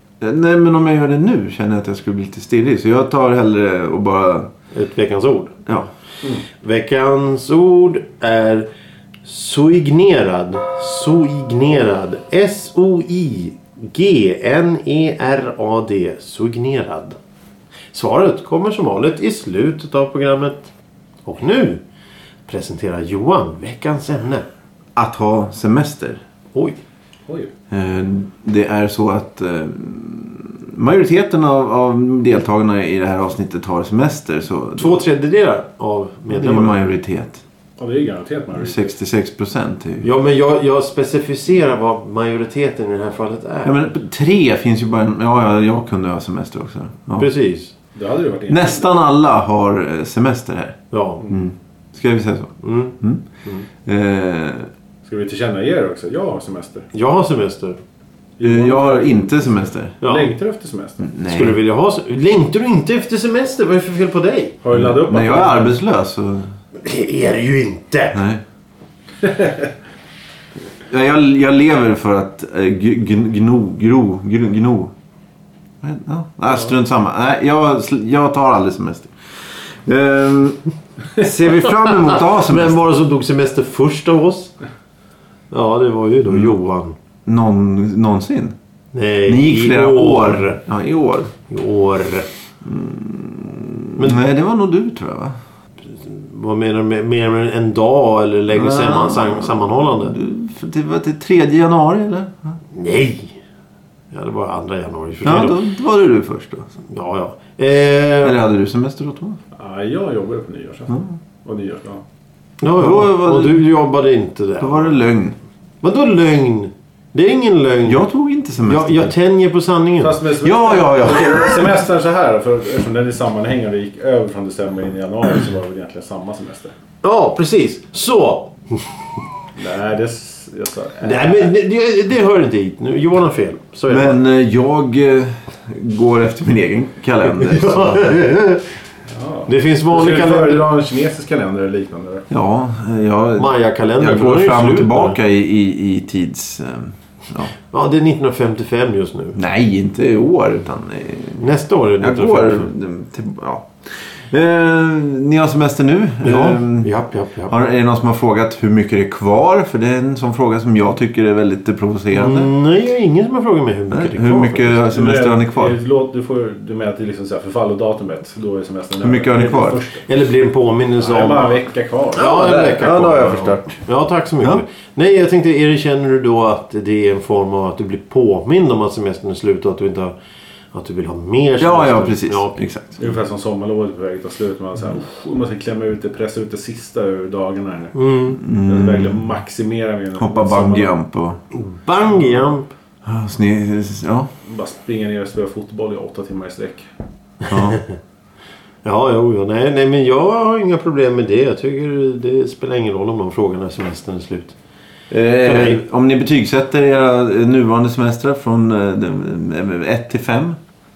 Nej, men om jag gör det nu känner jag att jag skulle bli lite stirrig. Så jag tar hellre och bara... Ett veckans ord. Ja. Veckans ord är soignerad. Soignerad. E S-O-I-G-N-E-R-A-D. Soignerad. Svaret kommer som vanligt i slutet av programmet. Och nu presenterar Johan veckans ämne. Att ha semester. Oj. Oj. Eh, Det är så att eh, majoriteten av, av deltagarna i det här avsnittet har semester. Så Två tredjedelar av det är ju medlemmarna. majoritet. Ja, det är garanterat Marie. 66 procent. Är ju. Ja, men jag, jag specificerar vad majoriteten i det här fallet är. Ja, men tre finns ju bara en... Ja, ja, jag kunde ha semester också. Ja. Precis. Det hade ju varit intressant. Nästan alla har eh, semester här. Ja. Mm. Ska vi säga så? Mm. Eh, Ska vi tillkänna er också? Jag har semester. Jag har semester. eh, jag har inte semester. Ja. Längtar efter semester? Nej. Skulle du vilja ha se- Längtar du inte efter semester? Vad är det för fel på dig? Har du laddat upp Nej, jag är apparaten? arbetslös. Så... Det är det ju inte! Nej. Ja, jag, jag lever för att eh, g- gn- gno, gro, gro, gno. Men, Ja, nej, strunt samma. Nej, jag, sl- jag tar aldrig semester. Ehm, ser vi fram emot att ha Vem semester? var det som tog semester först av oss? Ja, det var ju då Johan. Någon, någonsin? Nej, Mm. Ni gick i flera år. Ja, i år. I år. Men- Nej, det var nog du tror jag va? Vad menar du med mer än en dag eller Ah. längre samman, sam, sammanhållande? Du, för det var till 3 januari eller? Ja, Nej! Ja, det var andra januari. För Ja, det då då. var det du först då. ja, ja. Eh, Eller hade du semester då Thomas? Ja, jag jobbade på nyårsafton. Mm. Och nyårsdagen. Då ja, ja. var Och det- du jobbade inte Då där. var det lögn. Vadå lögn? Det är ingen lögn. Jag tog inte semester. jag, jag tänjer på sanningen. Fast med semester, Ja, ja, ja. semestern så här, för eftersom den är sammanhängande gick över från december in i januari så var det väl egentligen samma semester. Ja, precis. Så! Nej, det... s- Jag sa, äh. Nej, men det, det, det hör inte hit. Nu, Johan har fel. Så är det. Men eh, jag eh, går efter min egen kalender. Så, Det finns Skulle vanlig du kalender. föredra en kinesisk kalender eller liknande? eller? ja, eh, jag, Maya-kalendern. jag för den går är ju fram och slut tillbaka nu. i, i, i tids... eh, Ja. Ja, det är 1955 just nu. Nej, inte i år. Utan eh, Nästa år är det jag går... 1955. eh, Till, ja. eh, ni har semester nu. Eh, Ja, Mm. japp, japp, japp. har, är det någon som har frågat hur mycket det är kvar? För det är en sån fråga som jag tycker är väldigt provocerande. Nej, det är ingen som har frågat mig hur Mm. mycket det är Hur kvar mycket Alltså, semester har ni kvar? Du, låt- du, får, du menar att det är liksom så här förfallodatumet, då är semestern Hur mycket har ni kvar? Först- faktiskt. Eller blir det en påminnelse Det är om... bara en vecka kvar. Ja, en där. Ja, vecka kvar. då har jag förstört. Ja, tack så mycket. Ja. Nej, jag tänkte, är det, känner du då att det är en form av att du blir påmind om att semestern är slut och att du inte har... Att du vill ha mer semester? Ja, ja, precis. Ja, Exakt. Det är Ungefär som sommarlovet på väg att ta slut. Man, så Mm. här, "Oh, man ska klämma ut det, pressa ut det sista ur dagarna. här nu." Mm. Verkligen maximera vi Hoppa bungyjump och... Bungee jump. Ja, sne, ja. Bara springa ner och spela fotboll i åtta timmar i sträck. ja. Ja, jo, jo. Nej, nej, men jag har inga problem med det. Jag tycker det spelar ingen roll om de frågar när semestern är slut. Eh, om ni betygsätter era eh, nuvarande semestrar från 1 till 5.